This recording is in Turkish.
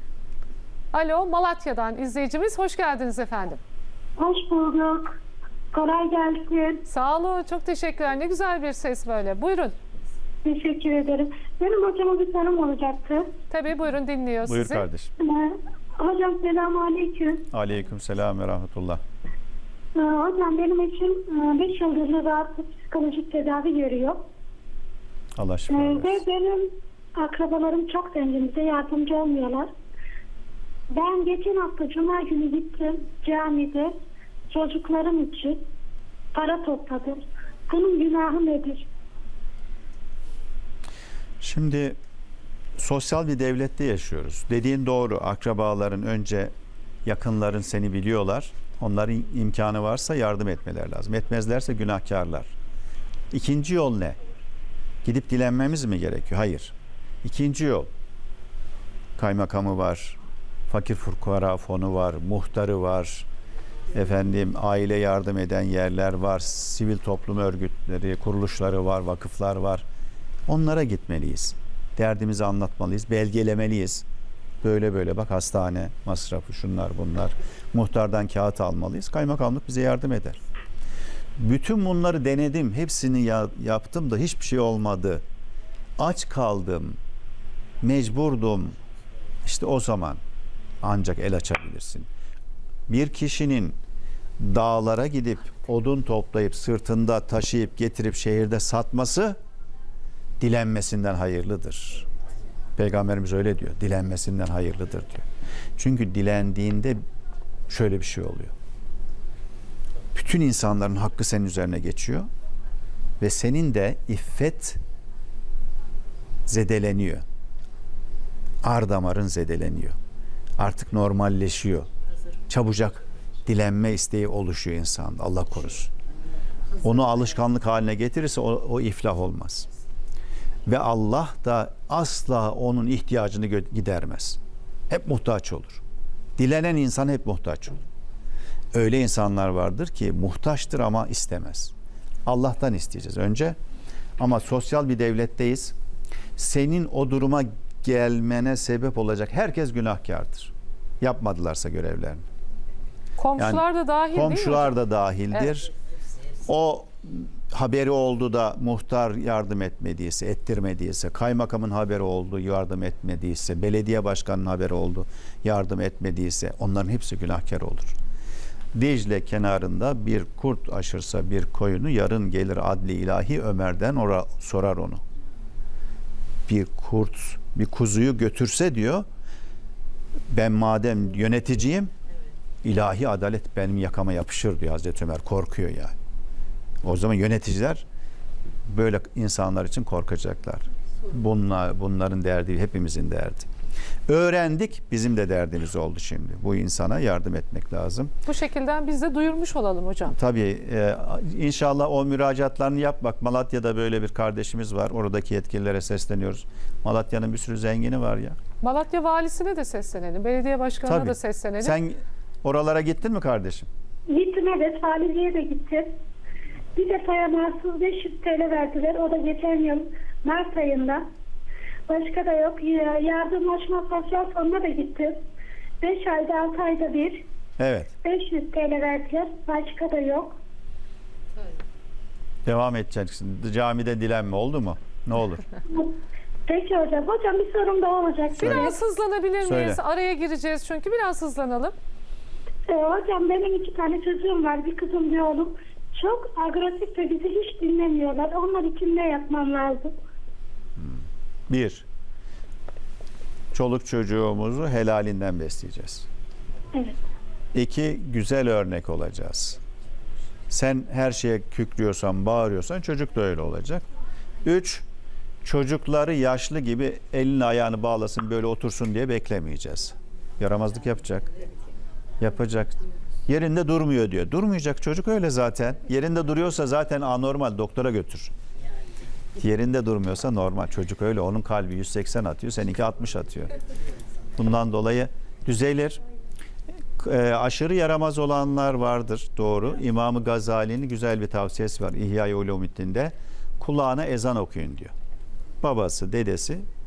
Alo Malatya'dan izleyicimiz. Hoş geldiniz efendim. Hoş bulduk. Kolay gelsin. Sağ olun. Çok teşekkürler. Ne güzel bir ses böyle. Buyurun. Teşekkür ederim. Benim hocama bir sorum olacaktı. Tabii buyurun dinliyor Buyur sizi. kardeşim. Ee, hocam selamun aleyküm. Aleyküm selam ve rahmetullah. Ee, hocam benim eşim 5 yıldır rahatsız psikolojik tedavi görüyor. Allah Ee, şifa ve versin. benim akrabalarım çok zengin. Bize yardımcı olmuyorlar. Ben geçen hafta Cuma günü gittim camide çocuklarım için para topladım. Bunun günahı nedir? Şimdi sosyal bir devlette yaşıyoruz. Dediğin doğru. Akrabaların önce yakınların seni biliyorlar. Onların imkanı varsa yardım etmeler lazım. Etmezlerse günahkarlar. İkinci yol ne? Gidip dilenmemiz mi gerekiyor? Hayır. İkinci yol. Kaymakamı var. Fakir fukara fonu var. Muhtarı var. Efendim aile yardım eden yerler var. Sivil toplum örgütleri, kuruluşları var, vakıflar var. Onlara gitmeliyiz. Derdimizi anlatmalıyız, belgelemeliyiz. Böyle böyle bak hastane masrafı şunlar bunlar. Muhtardan kağıt almalıyız. Kaymakamlık bize yardım eder. Bütün bunları denedim. Hepsini ya- yaptım da hiçbir şey olmadı. Aç kaldım. Mecburdum. İşte o zaman ancak el açabilirsin. Bir kişinin dağlara gidip odun toplayıp sırtında taşıyıp getirip şehirde satması dilenmesinden hayırlıdır. Peygamberimiz öyle diyor. Dilenmesinden hayırlıdır diyor. Çünkü dilendiğinde şöyle bir şey oluyor. Bütün insanların hakkı senin üzerine geçiyor ve senin de iffet zedeleniyor. Ar damarın zedeleniyor. Artık normalleşiyor. Çabucak dilenme isteği oluşuyor insanda. Allah korusun. Onu alışkanlık haline getirirse o, o iflah olmaz. Ve Allah da asla onun ihtiyacını gidermez. Hep muhtaç olur. Dilenen insan hep muhtaç olur. Öyle insanlar vardır ki muhtaçtır ama istemez. Allah'tan isteyeceğiz önce. Ama sosyal bir devletteyiz. Senin o duruma gelmene sebep olacak herkes günahkardır. Yapmadılarsa görevlerini. Komşular da dahil? Komşular da dahildir. O haberi oldu da muhtar yardım etmediyse, ettirmediyse, kaymakamın haberi oldu, yardım etmediyse, belediye başkanının haberi oldu, yardım etmediyse onların hepsi günahkar olur. Dicle kenarında bir kurt aşırsa bir koyunu yarın gelir adli ilahi Ömer'den ora, sorar onu. Bir kurt bir kuzuyu götürse diyor ben madem yöneticiyim ilahi adalet benim yakama yapışır diyor Hazreti Ömer korkuyor yani. O zaman yöneticiler böyle insanlar için korkacaklar. Bunlar, bunların derdi hepimizin derdi. Öğrendik bizim de derdimiz oldu şimdi. Bu insana yardım etmek lazım. Bu şekilde biz de duyurmuş olalım hocam. Tabii e, inşallah o müracaatlarını yap. Bak Malatya'da böyle bir kardeşimiz var. Oradaki yetkililere sesleniyoruz. Malatya'nın bir sürü zengini var ya. Malatya valisine de seslenelim. Belediye başkanına Tabii. da seslenelim. Sen oralara gittin mi kardeşim? Gittim evet, Haliliye'ye de gittim. Bir defaya mahsus 500 TL verdiler. O da geçen yıl Mart ayında. Başka da yok. Ya- Yardımlaşma sosyal fonuna da gittim. 5 ayda 6 ayda bir Evet. 500 TL verdiler. Başka da yok. Devam edeceksin. Camide dilenme oldu mu? Ne olur. Peki hocam. Hocam bir sorum daha olacak. Söyle. Biraz hızlanabilir miyiz? Söyle. Araya gireceğiz çünkü biraz hızlanalım. Ee, hocam benim iki tane çocuğum var. Bir kızım bir oğlum. Çok agresif ve bizi hiç dinlemiyorlar. Onlar için ne yapmam lazım? Bir, çoluk çocuğumuzu helalinden besleyeceğiz. Evet. İki, güzel örnek olacağız. Sen her şeye kükrüyorsan, bağırıyorsan çocuk da öyle olacak. Üç, çocukları yaşlı gibi elini ayağını bağlasın böyle otursun diye beklemeyeceğiz. Yaramazlık yapacak. Yapacak. Yerinde durmuyor diyor. Durmayacak çocuk öyle zaten. Yerinde duruyorsa zaten anormal doktora götür. Yerinde durmuyorsa normal. Çocuk öyle. Onun kalbi 180 atıyor. Seninki 60 atıyor. Bundan dolayı düzelir. E, aşırı yaramaz olanlar vardır. Doğru. İmam-ı Gazali'nin güzel bir tavsiyesi var. İhya-i Ulumuddin'de. Kulağına ezan okuyun diyor. Babası, dedesi